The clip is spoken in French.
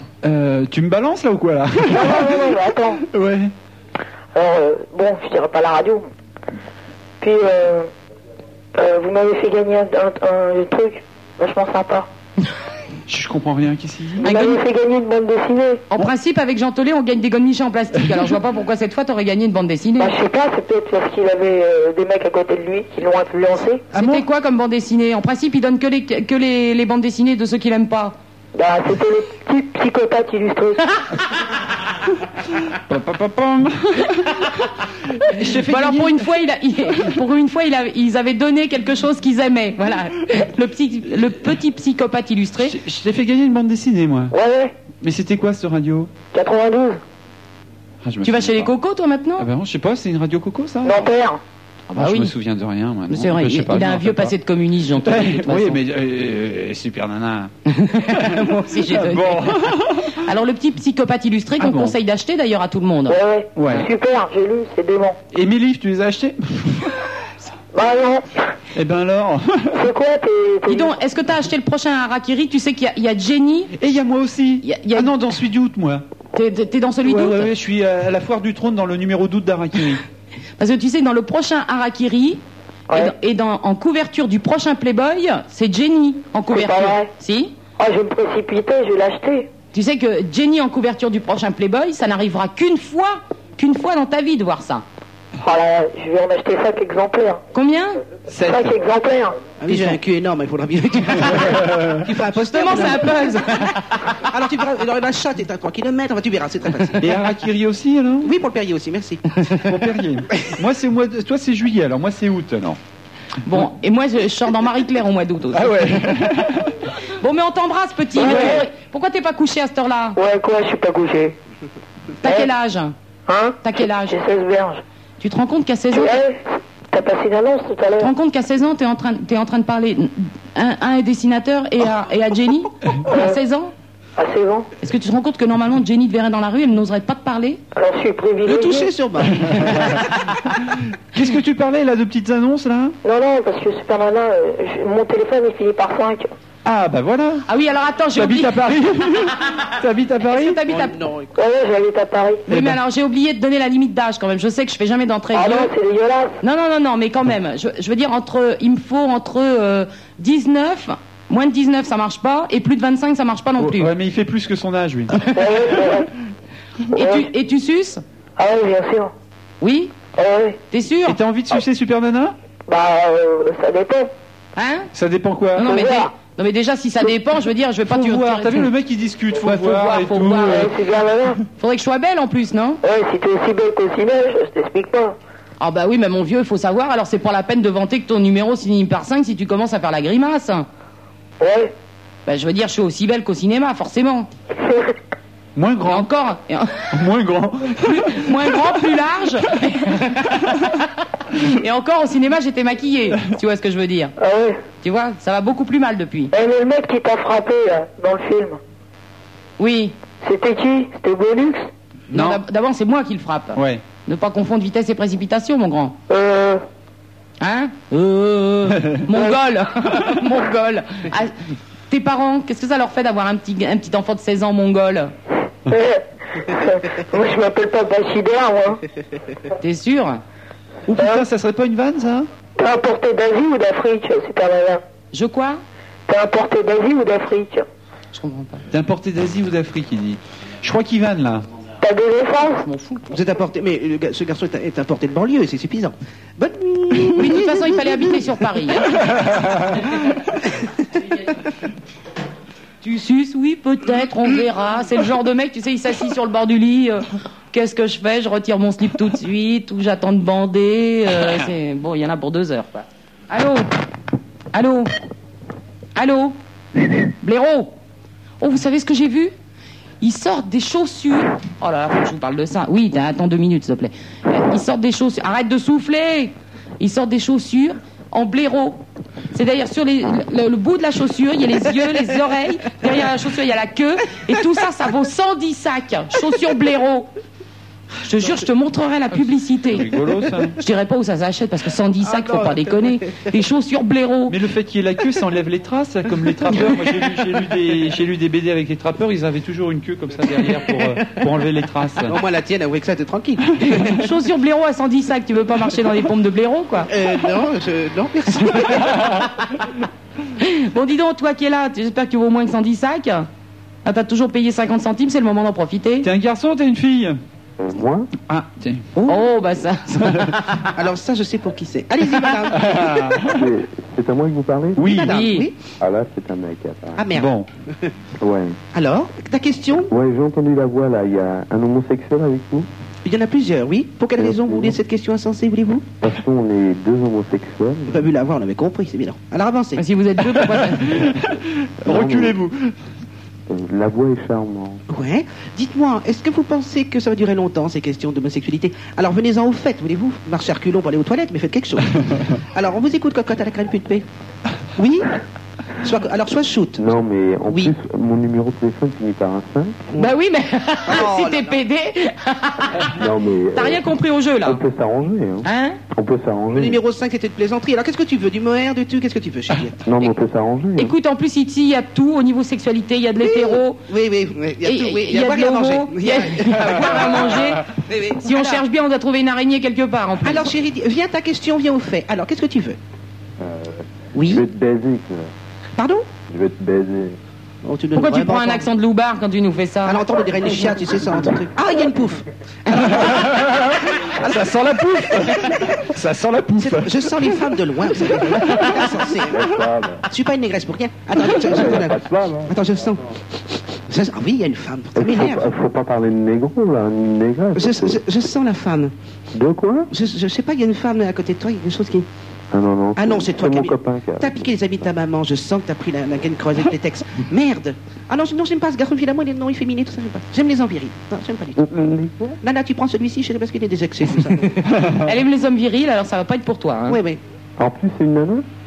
euh, tu me balances là ou quoi là Non, non, non, non, mais attends. Ouais. Alors, euh, bon, je dirais pas la radio. Puis, euh, euh, vous m'avez fait gagner un, un- un truc vachement sympa. Je comprends rien, qu'est-ce qu'il dit Vous Un m'avez gagn- fait gagner une bande dessinée. En principe, avec Jean Tollet, on gagne des gommiches en plastique. Alors je vois pas pourquoi cette fois t'aurais gagné une bande dessinée. Bah, je sais pas, c'est peut-être parce qu'il avait euh, des mecs à côté de lui qui l'ont influencé. C'était quoi comme bande dessinée En principe, il donne que les, que les, les bandes dessinées de ceux qu'il aime pas. Bah, c'était le petit psychopathe illustré. Pam, pam, pam, pam. Je t'ai fait Bon, Bah, alors gagner- pour une fois, il a, il- pour une fois, il a- ils avaient donné quelque chose qu'ils aimaient. Voilà, le petit, le petit psychopathe illustré. Je- je t'ai fait gagner une bande dessinée, moi. Ouais, ouais, Mais c'était quoi cette radio 92, Ah, je me Tu vas souviens chez les pas. cocos, toi maintenant Ah bah non, je sais pas, c'est une radio coco ça Nanterre. Ah bah je oui. me souviens de rien, moi. Mais non. C'est vrai, Je sais il, pas, il je a me un vieux rappelle pas. passé de communiste, Jean Tollet. de toute oui, façon. mais euh, euh, super nana. Moi aussi, j'ai donné. Bon. Alors le petit psychopathe illustré qu'on Ah bon Oh, conseille d'acheter d'ailleurs à tout le monde. Ouais, ouais. Ouais. Super, j'ai lu, c'est dément. Et mes livres, tu les as achetés Bah non, Eh ben alors. c'est quoi tes... tes- Dis donc, est-ce que t'as acheté le prochain Harakiri Tu sais qu'il y a- il y, a Jenny. Et il y a moi aussi. Y a- y a- Ah non, dans celui d'août, moi. T'es- T'es t'es dans celui ouais, d'août ouais, ouais, je suis à la foire du trône dans le numéro d'août d'Arakiri. Parce que tu sais, dans le prochain Harakiri, et, Ouais. dans, et dans- en couverture du prochain Playboy, c'est Jenny en couverture. pas vrai. Si Ah, je vais me précipiter, je vais l'acheter. Tu sais que Jenny en couverture du prochain Playboy, ça n'arrivera qu'une fois, qu'une fois dans ta vie de voir ça. Oh là, je vais en acheter 5 exemplaires. Combien 5 exemplaires. Ah oui, j'ai un cul énorme, il faudra bien que tu, tu fasses un poster. Justement, c'est un puzzle. Alors tu verras, dans la chatte est à 3 km, enfin, tu verras, c'est très facile. Et Harakiri aussi, alors Oui, pour le Perrier aussi, merci. Pour Perrier. moi, c'est mois de- toi, c'est juillet, alors moi, c'est août, alors. Bon, et moi, je, je sors dans Marie-Claire au mois d'août aussi. Ah ouais Bon, mais on t'embrasse, petit. Ouais, mais ouais. t'es- Pourquoi t'es pas couché à cette heure-là Ouais, quoi, je suis pas couché. T'as Ouais. quel âge Hein T'as quel âge J'ai 16 berges. Tu te rends compte qu'à 16 Tu ans, tu T'as passé une annonce tout à te l'heure rends compte qu'à 16 ans, t'es en train, t'es en train de parler un, un est dessinateur et à, et à Jenny À 16 ans À 16 ans Est-ce que tu te rends compte que normalement Jenny te verrait dans la rue, elle n'oserait pas te parler Alors je suis privilégié. Le toucher sur bas. Qu'est-ce que tu parlais, là, de petites annonces, là Non, non, parce que Super Nana, euh, je- mon téléphone il finit par 5. Ah, bah voilà Ah oui, alors attends, j'ai oublié. T'habites à Paris T'habites à Paris T'habites à- Oh Non, Ouais, ouais, j'habite à Paris. Oui, mais alors j'ai oublié de donner la limite d'âge quand même. Je sais que je fais jamais d'entrée. Ah non, c'est dégueulasse. Non, non, non, non, mais quand même, je, je veux dire, entre, il me faut entre euh, 19, moins de 19, ça marche pas, et plus de 25, ça marche pas non Oh, plus. Ouais, mais il fait plus que son âge, lui. Ouais, ouais, c'est vrai. Et, tu, et tu suces Ah oui, bien sûr. Ah Oui Ouais, ouais. T'es sûr Et t'as envie de sucer Super Nana Bah, euh, ça dépend. Hein Ça dépend quoi non, non, mais Faut dé- voir. non, mais déjà, si ça dépend, je veux dire, je vais pas Faut tu voir, tu- t'as vu, le mec, il discute, faut, Ouais, faut voir, voir, et faut tout. voir. euh. Ouais, c'est bien, Nana. Faudrait que je sois belle en plus, non Ouais, si t'es aussi belle qu'aussi belle, je je t'explique pas. Ah bah oui, mais mon vieux, faut savoir, alors c'est pas la peine de vanter que ton numéro finit par 5 si tu commences à faire la grimace. Ouais. Bah je veux dire, je suis aussi belle qu'au cinéma, forcément. Moins Et grand, encore, et en- moins grand. moins grand, plus large. Et encore, au cinéma, j'étais maquillée, tu vois ce que je veux dire. Ah ouais. Tu vois, ça va beaucoup plus mal depuis. Eh, mais le mec qui t'a frappé, là, dans le film, Oui. c'était qui C'était Bonux Non, Non. d'ab- d'abord, c'est moi qui le frappe. Ouais. Ne pas confondre vitesse et précipitation, mon grand. Euh. Hein euh, Mongol Mongol Ah, Tes parents, qu'est-ce que ça leur fait d'avoir un petit, un petit enfant de 16 ans mongol ouais. eh. moi, je m'appelle pas Bachida, moi. T'es sûr Ou putain, ça serait pas une vanne, ça T'es importé d'Asie ou d'Afrique, Super Nana Je quoi T'es importé d'Asie ou d'Afrique Je comprends pas. T'es importé d'Asie ou d'Afrique, il dit. Je crois qu'il vanne, là. T'as des essences Je m'en fous. Vous êtes apporté, mais le gars- ce garçon est, est importé de banlieue, c'est suffisant. Bonne Oui, nuit. de toute façon, il fallait habiter sur Paris. hein. tu suces Oui, peut-être, on verra. C'est le genre de mec, tu sais, il s'assit sur le bord du lit. euh, Qu'est-ce que je fais Je retire mon slip tout de suite ou j'attends de bander. euh, c'est- bon, il y en a pour deux heures. quoi. Allô Allô Allô Blaireau Oh, vous savez ce que j'ai vu Ils sortent des chaussures. Oh là là, faut que je vous parle de ça. Oui, t'as- attends deux minutes, s'il te plaît. Euh, Ils sortent des chaussures. Arrête de souffler Ils sortent des chaussures en blaireau. C'est d'ailleurs sur les- le, le bout de la chaussure, il y a les yeux, les oreilles. Derrière la chaussure, il y a la queue. Et tout ça, ça vaut 110 sacs. Chaussures blaireau. Je te jure, je te montrerai la publicité. Rigolo, ça. Je dirais pas où ça s'achète parce que 110 sacs, faut pas déconner. Des chaussures blaireau. Mais le fait qu'il y ait la queue, ça enlève les traces, là, comme les trappeurs. Moi, j'ai lu, j'ai lu des, j'ai lu des BD avec les trappeurs, ils avaient toujours une queue comme ça derrière pour, euh, pour enlever les traces. Au moins la tienne, avouez que ça, t'es tranquille. Chaussures blaireau à 110 sacs, tu veux pas marcher dans les pompes de blaireau, quoi. Euh, non, je, non, merci. Bon, dis donc, toi qui es là, tu- j'espère que tu vaux moins que 110 sacs. Ah, t'as toujours payé 50 centimes, c'est le moment d'en profiter. T'es un garçon, t'es une fille Moi Ah, tiens. Oh, bah ça. Alors ça, je sais pour qui c'est. Allez-y, madame. C'est- C'est à moi que vous parlez Oui. Madame, Oui. Ah là, c'est un mec à part. Ah merde. Bon, Ouais. Alors, ta question Ouais, j'ai entendu la voix là. Il y a un homosexuel avec vous Il y en a plusieurs, oui. Pour quelle raison vous voulez cette question insensée, voulez-vous Parce qu'on est deux homosexuels. J'ai pas vu la voir, on l'avait compris, c'est bien. Alors avancez. Si vous êtes deux, pourquoi pas reculez-vous. euh, La voix est charmante. Ouais. Dites-moi, est-ce que vous pensez que ça va durer longtemps, ces questions d'homosexualité Alors venez-en au fait, voulez-vous Marchez à reculons pour aller aux toilettes, mais faites quelque chose. Alors on vous écoute, cocotte à la crème pute paix. Oui Soit- Alors soit shoot. Non, mais en Oui. plus, mon numéro de téléphone finit par un 5. Bah oui, mais Oh si là t'es là. pédé, Non, mais. t'as euh, rien compris au jeu, On là. peut s'arranger, hein. Hein On peut Le s'arranger. numéro 5 c'était de plaisanterie. Alors qu'est-ce que tu veux Du mohair, du tu Qu'est-ce que tu veux, chérie Non, mais on peut s'arranger. hein. Écoute, en plus, ici, il y a tout au niveau sexualité, il y a de l'hétéro. Oui, oui, oui, il y a et- tout, oui. Il y a à boire de et à l'homo, manger. Ah il y a il y a à boire à manger. Oui, oui. Si on Alors- cherche bien, on doit trouver une araignée quelque part, en plus. Alors chérie, dis- viens ta question, viens au fait. Alors qu'est-ce que tu veux Euh, Je oui. vais te baiser, quoi. Pardon Je vais te baiser. Oh, nous Pourquoi l'as tu vraiment prends un pas. accent de loupard quand tu nous fais ça À l'entendre, on dirait une chiat, tu sais, ça, un truc. Ah, il y a une pouffe Ça sent la pouffe Ça sent la pouffe Je sens les femmes de loin. vous savez. C'est insensé. Je suis pas une négresse pour rien. Attends, je, je- Pas de je- flamme, hein. attends, je sens. Je- ah oui, il y a une femme. Ça Faut m'énerve. pas- Faut pas parler de négro, là, ni de négresse. Je, je- je sens la femme. De quoi Je, je sais pas, il y a une femme à côté de toi, il y a quelque chose qui. Ah non, non. Ah non, c'est toi qui. mon as- copain qui a- T'as piqué les habits de ta maman, je sens que t'as pris la, la gaine creuse avec tes textes. Merde Ah non, je- non j'aime pas ce garçon, évidemment, il est non efféminé, tout ça, j'aime pas. J'aime les envirils. Non, j'aime pas les. Euh, Les quoi Là, là, tu prends celui-ci, je sais pas parce qu'il est des excès, tout ça. Elle aime les hommes virils, alors ça va pas être pour toi. hein. ouais, ouais. En plus, c'est une nana